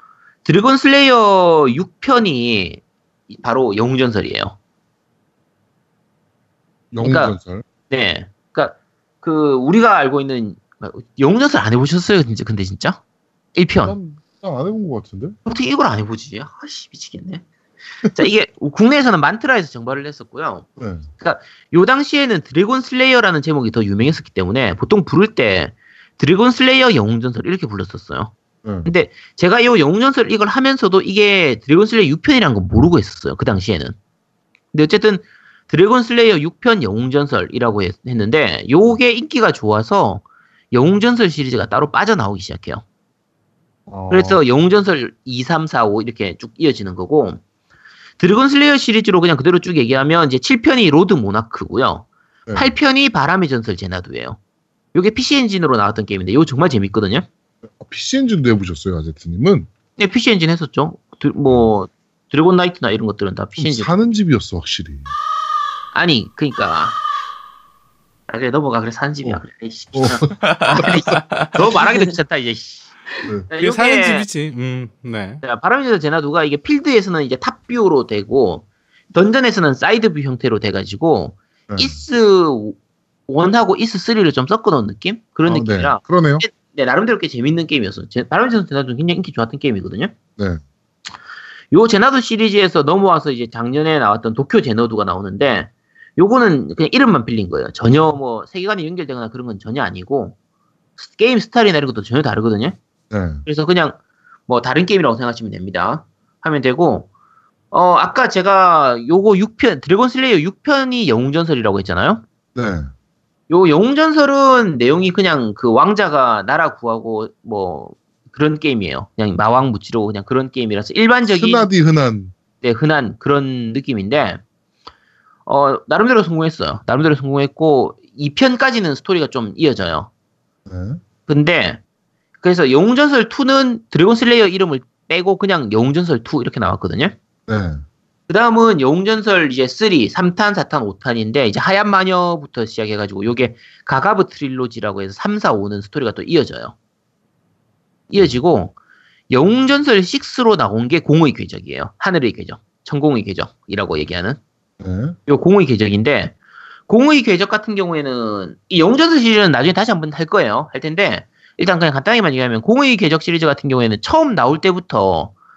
드래곤 슬레이어 6편이 바로 영웅전설이에요. 영웅전설. 네. 그러니까 그 우리가 알고 있는 영웅전설 안 해보셨어요? 진짜 근데 진짜 1편. 난, 난안 해본 것 같은데. 어떻게 이걸 안 해보지? 아씨 미치겠네. 자 이게 국내에서는 만트라에서 정발을 했었고요. 네. 요 당시에는 드래곤 슬레이어라는 제목이 더 유명했었기 때문에 보통 부를 때 드래곤 슬레이어 영웅전설 이렇게 불렀었어요. 네. 근데 제가 이 영웅전설 이걸 하면서도 이게 드래곤 슬레이어 6편이라는 거 모르고 했었어요. 그 당시에는. 근데 어쨌든 드래곤 슬레이어 6편 영웅전설이라고 했, 했는데 요게 인기가 좋아서 영웅전설 시리즈가 따로 빠져나오기 시작해요. 어, 그래서 영웅전설 2, 3, 4, 5 이렇게 쭉 이어지는 거고 드래곤 슬레이어 시리즈로 그냥 그대로 쭉 얘기하면 이제 7편이 로드 모나크고요. 네. 8편이 바람의 전설 제나두예요. 요게 PC 엔진으로 나왔던 게임인데 이거 정말 재밌거든요. PC 엔진도 해보셨어요, 아제트님은? 네, PC 엔진 했었죠. 드- 뭐 드래곤 나이트나 이런 것들은 다 PC 엔진. 사는 집이었어, 확실히. 아니, 그러니까 아, 그래 넘어가 그래 사는 집이야. 어. 그래. 에이씨. 어. 아니, 너 말하기도 귀찮다 이제. 씨. 네. 자, 이게 사는 집이지. 음, 네. 자, 바람의 전설 제나두가 이게 필드에서는 이제 탑뷰로 되고 던전에서는 사이드뷰 형태로 돼가지고 네. 이스 1하고 이스 3를 좀 섞어놓은 느낌? 그런 어, 느낌이라 네. 그러네요. 네, 나름대로 꽤 재밌는 게임이었어요. 제- 바람의 전설 제나두는 굉장히 인기 좋았던 게임이거든요. 네. 요 제나두 시리즈에서 넘어와서 이제 작년에 나왔던 도쿄 제너두가 나오는데 요거는 그냥 이름만 빌린 거예요. 전혀 뭐 세계관이 연결되거나 그런 건 전혀 아니고 스- 게임 스타일이나 이런 것도 전혀 다르거든요. 네. 그래서 그냥 뭐 다른 게임이라고 생각하시면 됩니다. 하면 되고 어 아까 제가 요거 6편 드래곤 슬레이어 6편이 영웅 전설이라고 했잖아요. 네. 요 영웅 전설은 내용이 그냥 그 왕자가 나라 구하고 뭐 그런 게임이에요. 그냥 마왕 무찌로 그냥 그런 게임이라서 일반적인 흔하디 흔한. 네, 흔한 그런 느낌인데, 어, 나름대로 성공했어요. 나름대로 성공했고, 2편까지는 스토리가 좀 이어져요. 네. 근데, 그래서 영웅전설 2는 드래곤 슬레이어 이름을 빼고 그냥 영웅전설 2 이렇게 나왔거든요. 네. 그 다음은 영웅전설 이제 3, 3탄, 4탄, 5탄인데, 이제 하얀 마녀부터 시작해가지고, 요게 가가브 트릴로지라고 해서 3, 4, 5는 스토리가 또 이어져요. 이어지고, 영웅전설 6로 나온 게 공의 궤적이에요. 하늘의 궤적. 천공의 궤적이라고 얘기하는. 네. 요 공의 궤적인데, 공의 궤적 같은 경우에는, 이 영웅전설 시리즈는 나중에 다시 한번 할 거예요. 할 텐데, 일단 그냥 간단하게만 얘기하면, 공의 궤적 시리즈 같은 경우에는 처음 나올 때부터